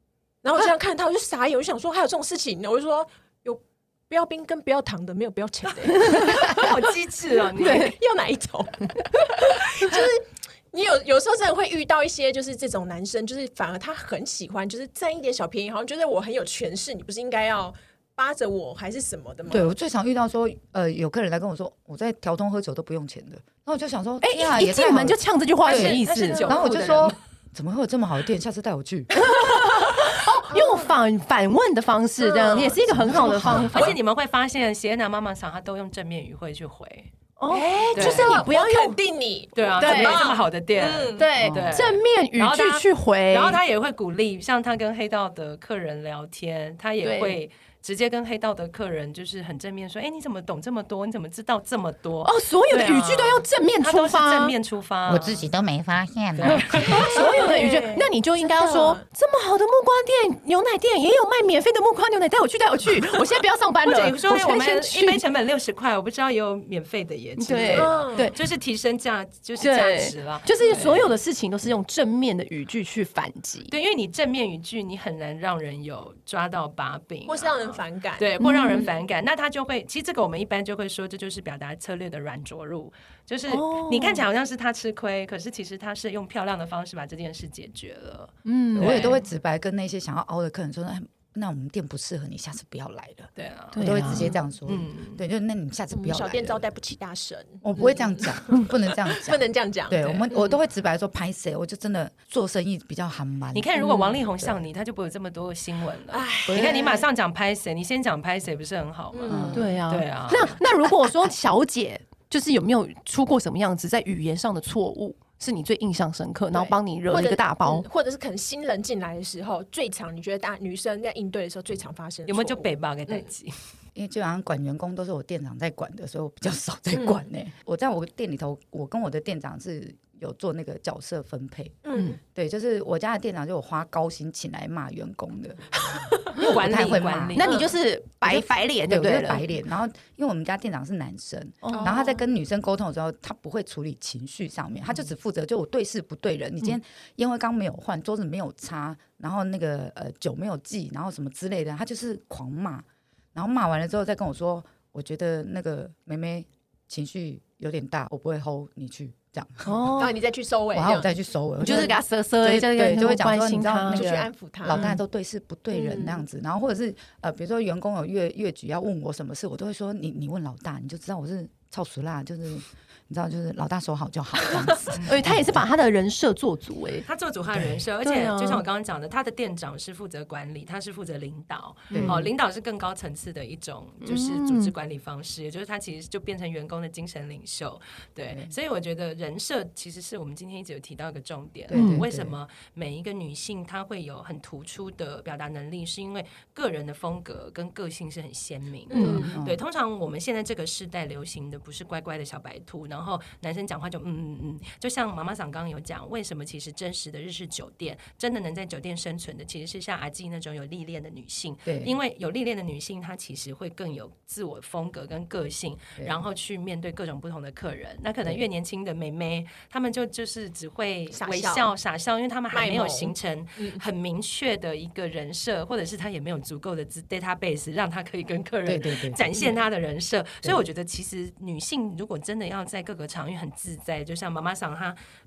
然后我这样看他，我就傻眼，我就想说还有这种事情，我就说有不要冰跟不要糖的，没有不要钱的，好机智哦！你，对，要哪一种？ 就是你有有时候真的会遇到一些，就是这种男生，就是反而他很喜欢，就是占一点小便宜，好像觉得我很有权势，你不是应该要扒着我还是什么的吗？对我最常遇到说，呃，有客人来跟我说，我在调通喝酒都不用钱的，然后我就想说，天啊，哎，一也一太进好门了就呛这句话是什么意对思但？是酒然后我就的说，怎么会有这么好的店？下次带我去。用反反问的方式，这样嗯也是一个很好的方法而。且你们会发现，谢娜妈妈桑她都用正面语汇去回。哦，对就是你不要哎我肯用定你，对啊，对怎么有这么好的店？嗯对对正面语然后句他去回，然后他也会鼓励，像他跟黑道的客人聊天，他也对会直接跟黑道的客人就是很正面说，哎，你怎么懂这么多？你怎么知道这么多？哦，所有的对啊语句都要正面他出都是发，正面出发，我自己都没发现呢、 所有的语句对，那你就应该要说真的，这么好的木瓜店、牛奶店也有卖免费的木瓜牛奶，带我去，带我去！我现在不要上班或了，者有时候我现我在们先一杯去。成本六十块，我不知道也有免费的耶，之类对的嗯对就是提升价，就是价对值啦，。就是所有的事情都是用正面的语句去反击。对，因为你正面语句，你很难让人有抓到把柄啊，或是让人反感。对，或让嗯人反感，那他就会，其实这个我们一般就会说，这就是表达策略的软着陆，就是哦你看起来好像是他吃亏，可是其实他是用漂亮的方式把这件事解决了。嗯对我也都会直白跟那些想要凹的客人说，哎，那我们店不适合你，下次不要来了。对啊，对我都会啊直接这样说。嗯，对，就那你下次不嗯要来小店了招待不起大神，我不会这样讲，不能这样不讲。能这样讲。对我们，我都会直白说拍谁，我就真的做生意比较含蛮。你看，嗯如果王力宏像你，他就不会有这么多新闻哎了。你看，哎你马上讲拍谁，你先讲拍谁，不是很好吗？嗯对啊，对啊那那如果说小姐，就是有没有出过什么样子在语言上的错误，是你最印象深刻，然后帮你惹了一个大包嗯？或者是可能新人进来的时候，最常你觉得大女生在应对的时候最常发生的有没有就错误北巴给嗯带 起？因为基本上管员工都是我店长在管的，所以我比较少在管呢、我在我店里头，我跟我的店长是有做那个角色分配。嗯对，就是我家的店长就有花高薪请来骂员工的，管不太理会骂管理，那你哎就是白我就白脸，对不我就对是了？白脸。然后因为我们家店长是男生，哦嗯然后他在跟女生沟通的时候，他不会处理情绪上面，他就只负责就我对事不对人。你今天烟灰缸没有换，桌子没有擦，然后那个呃酒没有记，然后什么之类的，他就是狂骂。然后骂完了之后再跟我说，我觉得那个妹妹情绪有点大，我不会 hold 你去这样，然哦，后你再去收尾，然 后这我样再去收尾。我你就是给他瑟就瑟，是就是对就会很关讲说心你知道他那就个去安抚他。老大都对事不对人嗯那样子，然后或者是呃，比如说员工有越越举要问我什么事，我都会说你你问老大，你就知道我是超俗辣，就是你知道就是老大手好就好这样子。 而且他也是把他的人设做足哎、他做主他的人设，而对且啊就像我刚刚讲的，他的店长是负责管理，他是负责领导。嗯对哦，领导是更高层次的一种，就是组织管理方式，也就是他其实就变成员工的精神领袖。对，所以我觉得人设其实是我们今天一直有提到一个重点。对对对为什么每一个女性她会有很突出的表达能力，是因为个人的风格跟个性是很鲜明的。嗯对，通常我们现在这个时代流行的不是乖乖的小白兔，然后男生讲话就嗯嗯嗯，就像妈妈桑刚刚有讲，为什么其实真实的日式酒店真的能在酒店生存的，其实是像阿纪那种有历练的女性，对因为有历练的女性，她其实会更有自我风格跟个性，对然后去面对各种不同的客人。那可能越年轻的妹妹，她们就就是只会傻微笑笑傻笑，因为她们还卖没有萌嗯形成很明确的一个人设，或者是她也没有足够的资 database 让她可以跟客人对对对，展嗯现她的人设。所以我觉得，其实女性如果真的要在各个场域很自在，就像妈妈桑她。